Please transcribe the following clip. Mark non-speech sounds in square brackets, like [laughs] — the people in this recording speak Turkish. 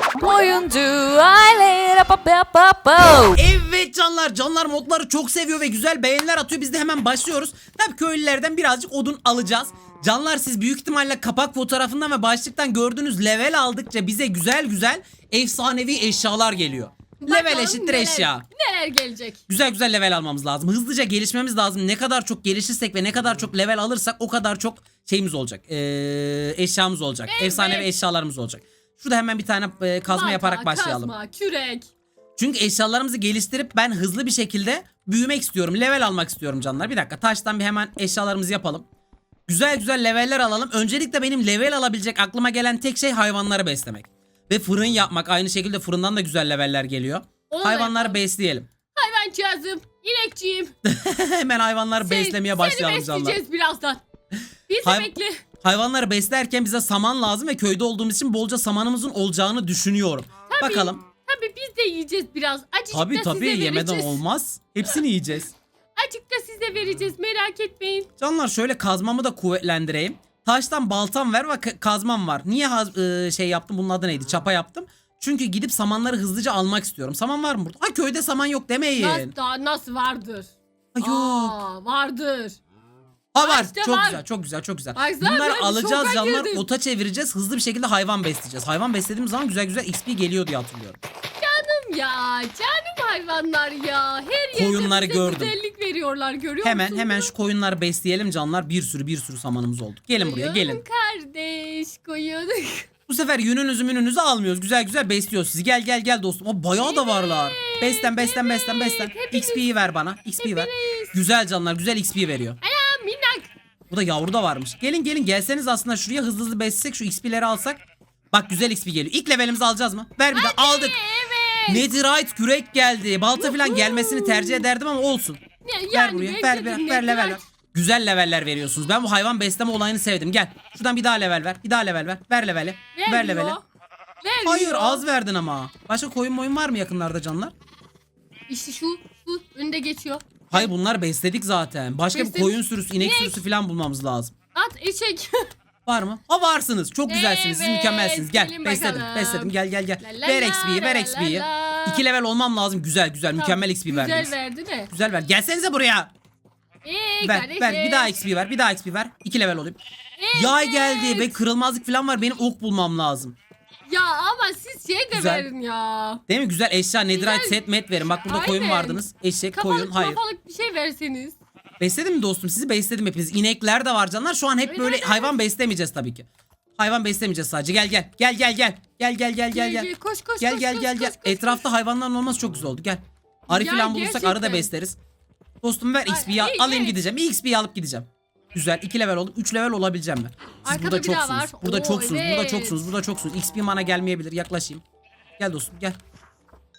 Oyuncu aile pa pa pa pa. Evet canlar canlar modları çok seviyor ve güzel beğeniler atıyor biz de hemen başlıyoruz. Tabii köylülerden birazcık odun alacağız. Canlar siz büyük ihtimalle kapak fotoğrafından ve başlıktan gördüğünüz level aldıkça bize güzel güzel efsanevi eşyalar geliyor. Level Bakalım eşittir neler- eşya. Neler gelecek? Güzel güzel level almamız lazım. Hızlıca gelişmemiz lazım. Ne kadar çok gelişirsek ve ne kadar çok level alırsak o kadar çok şeyimiz olacak. Ee, eşyamız olacak. Evet. Efsanevi eşyalarımız olacak. Şurada hemen bir tane e, kazma Balta, yaparak başlayalım. Kazma, kürek. Çünkü eşyalarımızı geliştirip ben hızlı bir şekilde büyümek istiyorum. Level almak istiyorum canlar. Bir dakika taştan bir hemen eşyalarımızı yapalım. Güzel güzel leveller alalım. Öncelikle benim level alabilecek aklıma gelen tek şey hayvanları beslemek. Ve fırın yapmak. Aynı şekilde fırından da güzel leveller geliyor. Onu hayvanları yapalım. besleyelim. Hayvancağızım, inekçiğim. [laughs] hemen hayvanları Sen- beslemeye başlayalım Seni canlar. besleyeceğiz birazdan. Bizi Hay- bekle. Hayvanları beslerken bize saman lazım ve köyde olduğumuz için bolca samanımızın olacağını düşünüyorum. Bakalım. Tabii biz de yiyeceğiz biraz. Acıcık Tabii da tabii size yemeden vereceğiz. olmaz. Hepsini yiyeceğiz. [laughs] Acık da size vereceğiz merak etmeyin. Canlar şöyle kazmamı da kuvvetlendireyim. Taştan baltam ver ve ka- kazmam var. Niye ıı, şey yaptım bunun adı neydi? Çapa yaptım. Çünkü gidip samanları hızlıca almak istiyorum. Saman var mı burada? Ha köyde saman yok demeyin. Nasıl, nasıl vardır? Ha, yok. Aa, vardır. Ha var. işte çok var. güzel, çok güzel, çok güzel. Baksana, Bunları alacağız canlar. girdim. Ota çevireceğiz. Hızlı bir şekilde hayvan besleyeceğiz. Hayvan beslediğimiz zaman güzel güzel XP geliyor diye hatırlıyorum. Canım ya canım hayvanlar ya. Her yerde Koyunları bize gördüm. güzellik veriyorlar görüyor Hemen musun? hemen şu koyunları besleyelim canlar. Bir sürü bir sürü samanımız oldu. Gelin buraya Koyun gelin. kardeş koyun. [laughs] Bu sefer yününüzü mününüzü almıyoruz. Güzel güzel besliyoruz sizi. Gel gel gel dostum. O bayağı da varlar. Beslen beslen beslen beslen. hepiniz- XP'yi ver bana. XP ver. Güzel canlar güzel XP veriyor. Aa, minnak. Bu da yavru da varmış. Gelin gelin gelseniz aslında şuraya hızlı hızlı beslesek şu XP'leri alsak. Bak güzel XP geliyor. İlk levelimizi alacağız mı? Ver bir de aldık. Evet. Netherite kürek geldi. Balta falan gelmesini tercih ederdim ama olsun. Ya- Ver yani buraya. Ver ver ver level ver. Güzel leveller veriyorsunuz. Ben bu hayvan besleme olayını sevdim. Gel. Şuradan bir daha level ver. Bir daha level ver. Ver leveli. Ver Vermiyor. leveli. Vermiyor. Hayır az verdin ama. Başka koyun moyun var mı yakınlarda canlar? İşte şu şu önde geçiyor. Hayır bunlar besledik zaten. Başka bir Besledik. koyun sürüsü, inek İnek. sürüsü falan bulmamız lazım. At eşek. [laughs] Var mı? Ha varsınız. Çok güzelsiniz. Siz Evet, mükemmelsiniz. Gel. gelin Besledim. bakalım. Besledim. Gel gel gel. La la ver la, XP'yi, ver la XP'yi. la la. İki level olmam lazım. Güzel güzel. Mükemmel XP Güzel verdiniz. verdi de. Güzel ver. Gelsenize buraya. Ee, Ver kardeşim. ver. Bir daha XP ver. Bir daha XP ver. İki level olayım. Yay geldi ve kırılmazlık falan var. Benim ok bulmam lazım. Ya ama siz şey de Güzel. verin ya. Değil mi? Güzel eşya. Netherite Güzel. set met verin. Bak burada koyun Aynen. vardınız. Eşek, Kafalık koyun. Hayır. kafalık bir şey verseniz. Besledim mi dostum? Sizi besledim hepiniz. İnekler de var canlar. Şu an hep böyle hayvan beslemeyeceğiz tabii ki. Hayvan beslemeyeceğiz sadece. Gel gel. Gel gel gel. Gel gel gel gel gel. Koş koş Gel koş, gel koş, gel koş, gel. koş, Etrafta koş. hayvanların olması çok güzel oldu. Gel. Arı Ya, falan bulursak arı da gerçekten. besleriz. Dostum ver Ay, XP'yi iyi, alayım iyi. gideceğim. XP'yi alıp gideceğim. Güzel. 2 level oldum. 3 level olabileceğim ben. Siz Arkada burada bir daha çoksunuz. var. Burada Oo, çoksunuz. Burada evet. çoksunuz. Burada çoksunuz. XP bana gelmeyebilir. Yaklaşayım. Gel dostum gel.